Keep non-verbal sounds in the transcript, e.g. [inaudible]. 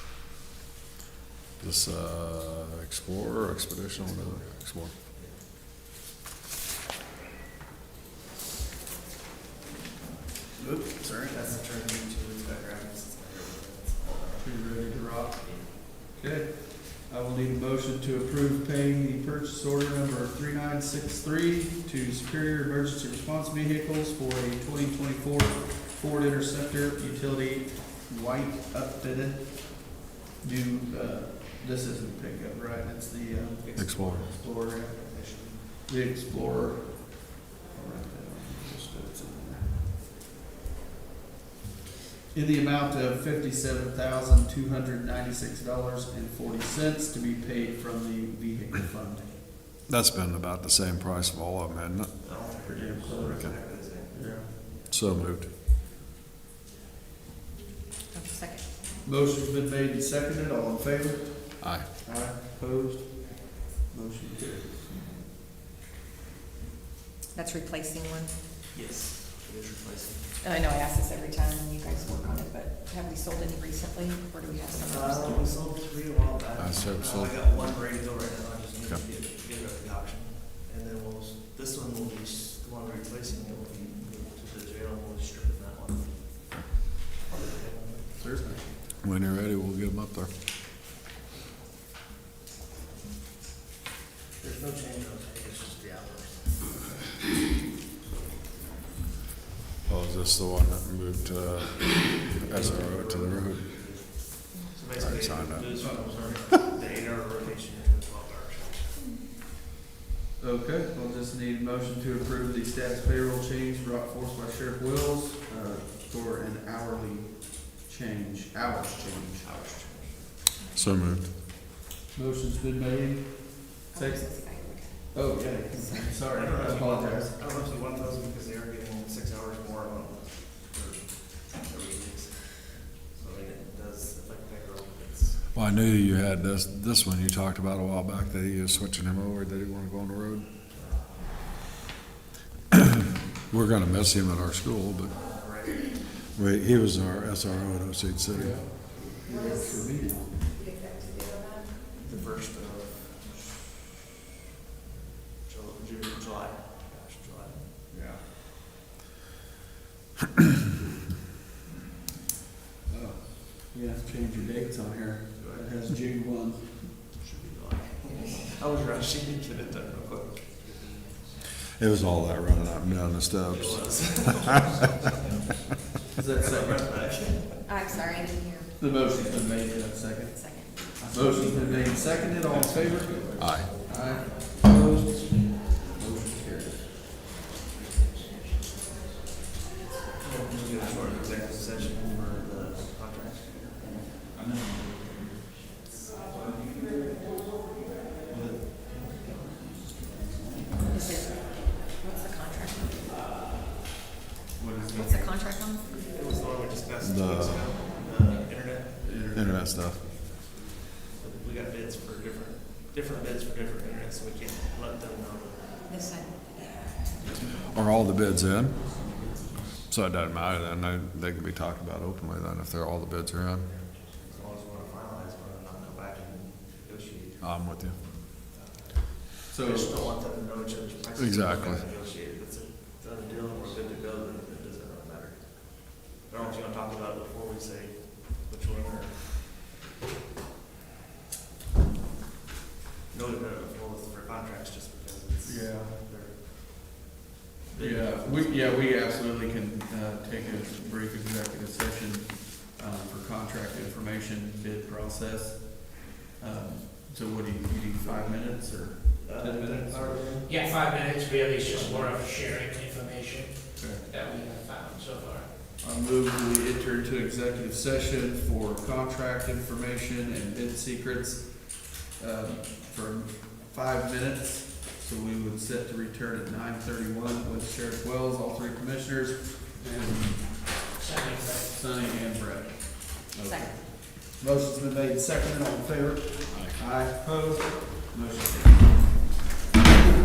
This uh, Explorer, Expedition, whatever, Explorer. Oops, sorry. That's the turn into its background. Pretty ready to rock. Okay, I will need a motion to approve paying the purchase order number three nine six three to Superior Emergency Response Vehicles for a twenty twenty-four Ford Interceptor Utility White updated. New, uh, this isn't pickup, right? It's the, um, Explorer. Explorer, yeah. the Explorer. I'll write that on, just so it's in there. In the amount of fifty-seven thousand, two hundred ninety-six dollars and forty cents to be paid from the vehicle fund. That's been about the same price of all of them, hasn't I don't think we're doing solar exactly the same. Yeah. it? So moved. Second. Motion's been made and seconded, all in favor? Aye. Aye, opposed? Motion carries. That's replacing one. Yes. It is replacing. And I know I ask this every time and you guys work on it, but have we sold any recently or do we have Uh, some? we sold three a while back. I said Uh, sold. I got one ready to go right now, I just need to Okay. get, get it at the auction. And then we'll, s- this one will be, s- the one we're replacing, it will be moved to the jail, and we'll strip that one. Certainly. When you're ready, we'll get them up there. There's no change on it, it's just the hours. Oh, is this the one that moved uh, SRO to the road? So Alright, basically, signed up. those ones are [laughs] the eight hour rotation and the twelve hours. Okay, we'll just need a motion to approve the status payroll change brought forth by Sheriff Wills, uh, for an hourly change, hours change. Hours change. So moved. Motion's been made. Second. Oh, yeah, [laughs] sorry, I apologize. I was up to one thousand because they are getting six hours more on for every week. So I mean, it does affect payroll. It's Well, I knew you had this, this one you talked about a while back, that he was switching him over, that he wanted to go on the road. [clears throat] We're gonna miss him at our school, but uh, right. we- he was our SRO at Osage [clears throat] City. You guys should meet it. The first of Ju- Ju- July, gosh, July. Yeah. Oh, you have to change your dates on here. It has June one. Should be July. I was rushing to get it done real quick. It was all that running up and down the It steps. was. Is that second? I'm sorry, I didn't hear. [laughs] The motion's been made, is that second? Second. Motion's been made, and seconded, all in favor? Aye. Aye. Opposed? Motion carries. Just do a short executive session for the contract. Is it, what's the contract? What is What's the contract on? It was the one we discussed two The- weeks ago, the internet. Internet stuff. We got bids for different, different bids for different internet, so we can't let them know. This side? Are all the bids in? So it doesn't matter then, they, they can be talked about openly then if they're, all the bids are in. As long as we want to finalize one and not go back and negotiate. I'm with you. We just So, don't want them to know each other's prices. Exactly. We're not Negotiate, If it's a done deal, and we're good to go, then it doesn't really matter. I don't you want to talk about it before we say which one or. No, no, well, for contracts, just because it's. yeah, they're- yeah, we, yeah, we absolutely can, uh, take a brief executive session, um, for contract information bid process. Um, so what do you, you need five minutes or? Uh, Ten minutes. or- Yeah, five minutes really is just more of sharing information Okay. that we have found so far. I move we enter into executive session for contract information and bid secrets, um, for five minutes. So we would set to return at nine thirty-one with Sheriff Wells, all three commissioners, and Sounding right. Sonny and Brett. Second. Motion's been made, seconded, all in favor? Aye. opposed? Motion carries.